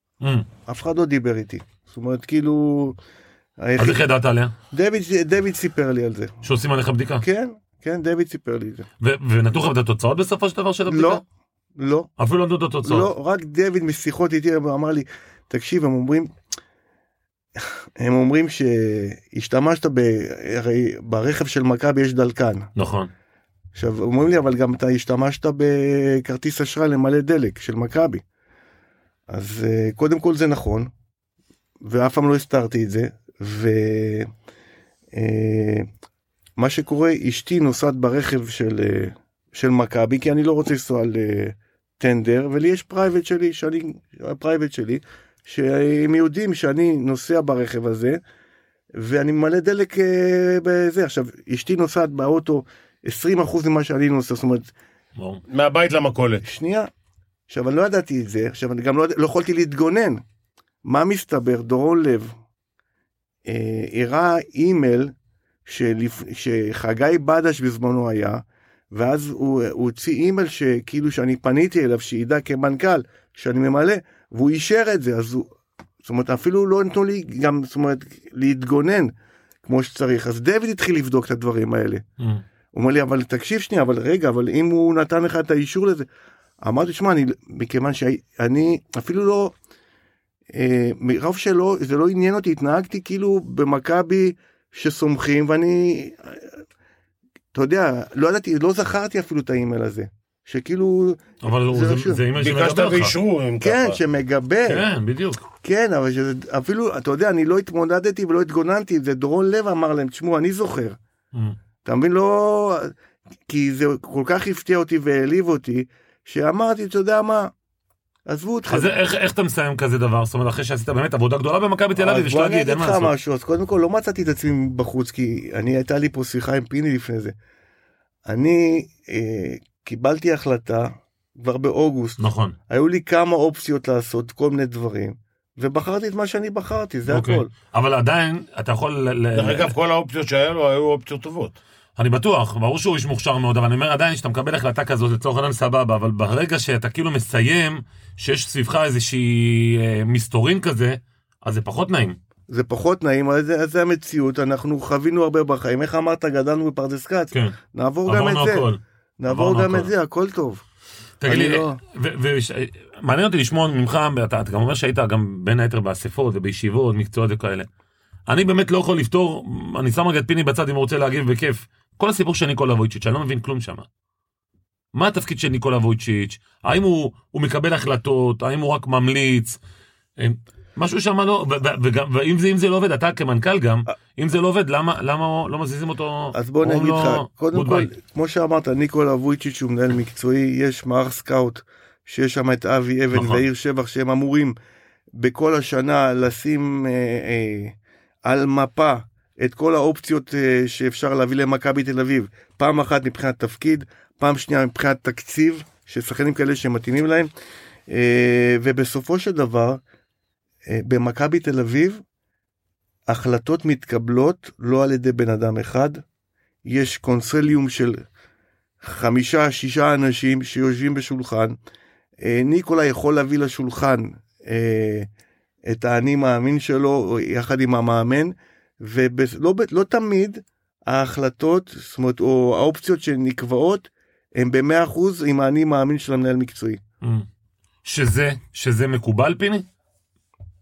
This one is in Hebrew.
Mhm. אף אחד לא דיבר איתי. זאת אומרת, כאילו... אז אוקיי. איך ידעת עליה? דויד, דויד סיפר לי על זה. שעושים עליך בדיקה? כן, כן, דויד סיפר לי את זה. ו- ונתנו לך את התוצאות בסופו של דבר של הבדיקה? לא, לא, אפילו לא נתנו את התוצאות. לא, רק דויד משיחות איתי אמר לי, תקשיב, הם אומרים, הם אומרים שהשתמשת ב... הרי ברכב של מכבי יש דלקן. נכון. עכשיו אומרים לי אבל גם אתה השתמשת בכרטיס אשראי למלא דלק של מכבי. אז אה, קודם כל זה נכון ואף פעם לא הסתרתי את זה ומה שקורה אשתי נוסעת ברכב של אה, של מכבי כי אני לא רוצה לנסוע על אה, טנדר ולי יש פרייבט שלי שאני הפרייבט שלי שהם יודעים שאני נוסע ברכב הזה ואני מלא דלק אה, בזה עכשיו אשתי נוסעת באוטו 20% ממה שאני נוסע, זאת אומרת, ברור. מהבית למכולת. שנייה. עכשיו, אני לא ידעתי את זה, עכשיו, אני גם לא, יד- לא יכולתי להתגונן. מה מסתבר? דורון לב, אה, הראה אימייל שלפ... שחגי בדש בזמנו היה, ואז הוא, הוא הוציא אימייל שכאילו שאני פניתי אליו, שידע כמנכ"ל שאני ממלא, והוא אישר את זה, אז הוא, זאת אומרת אפילו לא נתנו לי גם, זאת אומרת, להתגונן כמו שצריך, אז דוד התחיל לבדוק את הדברים האלה. Mm. הוא אומר לי אבל תקשיב שנייה אבל רגע אבל אם הוא נתן לך את האישור לזה. אמרתי שמע אני מכיוון שאני אפילו לא. אה, מרוב שלא זה לא עניין אותי התנהגתי כאילו במכבי שסומכים ואני. אה, אתה יודע לא ידעתי לא זכרתי אפילו את האימייל הזה שכאילו אבל הוא- זה לא זה- רשום. זה אימייל ביקשת שמדבר לך. ואישרו אם כן ככה. שמגבה כן, בדיוק. כן אבל שזה, אפילו אתה יודע אני לא התמודדתי ולא התגוננתי זה דורון לב אמר להם תשמעו אני זוכר אה. אתה מבין לא כי זה כל כך הפתיע אותי והעליב אותי שאמרתי אתה יודע מה עזבו אותך. אז איך- איך אתה מסיים כזה דבר? זאת אומרת, אחרי שעשית באמת עבודה גדולה במכבי תל אביב, יש להגיד, אין מה לעשות. משהו אז קודם כל לא מצאתי את עצמי בחוץ כי אני הייתה לי פה שיחה עם פיני לפני זה. אני אה, קיבלתי החלטה כבר באוגוסט נכון. היו לי כמה אופציות לעשות כל מיני דברים ובחרתי את מה שאני בחרתי זה אוקיי. הכל. אבל עדיין, אתה יכול... ל- ל- דרך אגב, כל האופציות שהיה לו היו אופציות טובות. אני בטוח, ברור שהוא איש מוכשר מאוד, אבל אני אומר עדיין, כשאתה מקבל החלטה כזאת, לצורך העניין סבבה, אבל ברגע שאתה כאילו מסיים, שיש סביבך איזושהי אה, מסתורין כזה, אז זה פחות נעים. זה פחות נעים אבל זה, זה המציאות אנחנו חווינו הרבה בחיים איך אמרת גדלנו בפרדס כץ כן, נעבור גם את עברנו זה הכל. נעבור עברנו גם את הכל. זה הכל טוב. תגיד אני לי, לא. ומעניין אותי לשמוע ממך, אתה, אתה גם אומר שהיית גם בין היתר באספות ובישיבות, מקצועות וכאלה. אני באמת לא יכול לפתור, אני שם רגע את פיני בצד אם הוא רוצה להגיב בכיף. כל הסיפור של ניקולה וויצ'יץ', אני לא מבין כלום שם. מה התפקיד של ניקולה וויצ'יץ'? האם הוא, הוא מקבל החלטות? האם הוא רק ממליץ? אה, משהו שם לא, ו- ו- וגם- ואם זה, אם זה לא עובד, אתה כמנכ"ל גם, אם זה לא עובד, למה, למה לא מזיזים אותו? אה. אז בוא אומרים נגיד לך, לו, קודם כל, "Goodbye". כמו שאמרת, ניקולה וויצ'יץ' הוא מנהל מקצועי, יש מערך סקאוט, שיש שם את אבי אבן נכון. ויאיר שבח, שהם אמורים בכל השנה לשים אה, אה, על מפה את כל האופציות אה, שאפשר להביא למכבי תל אביב, פעם אחת מבחינת תפקיד, פעם שנייה מבחינת תקציב, ששחקנים כאלה שמתאימים להם, אה, ובסופו של דבר, אה, במכבי תל אביב, החלטות מתקבלות לא על ידי בן אדם אחד, יש קונסליום של חמישה שישה אנשים שיושבים בשולחן. אה, ניקולה יכול להביא לשולחן אה, את האני מאמין שלו יחד עם המאמן ולא לא תמיד ההחלטות זאת אומרת או האופציות שנקבעות הם במאה אחוז עם האני מאמין של המנהל מקצועי. אמ. שזה, שזה מקובל פיני?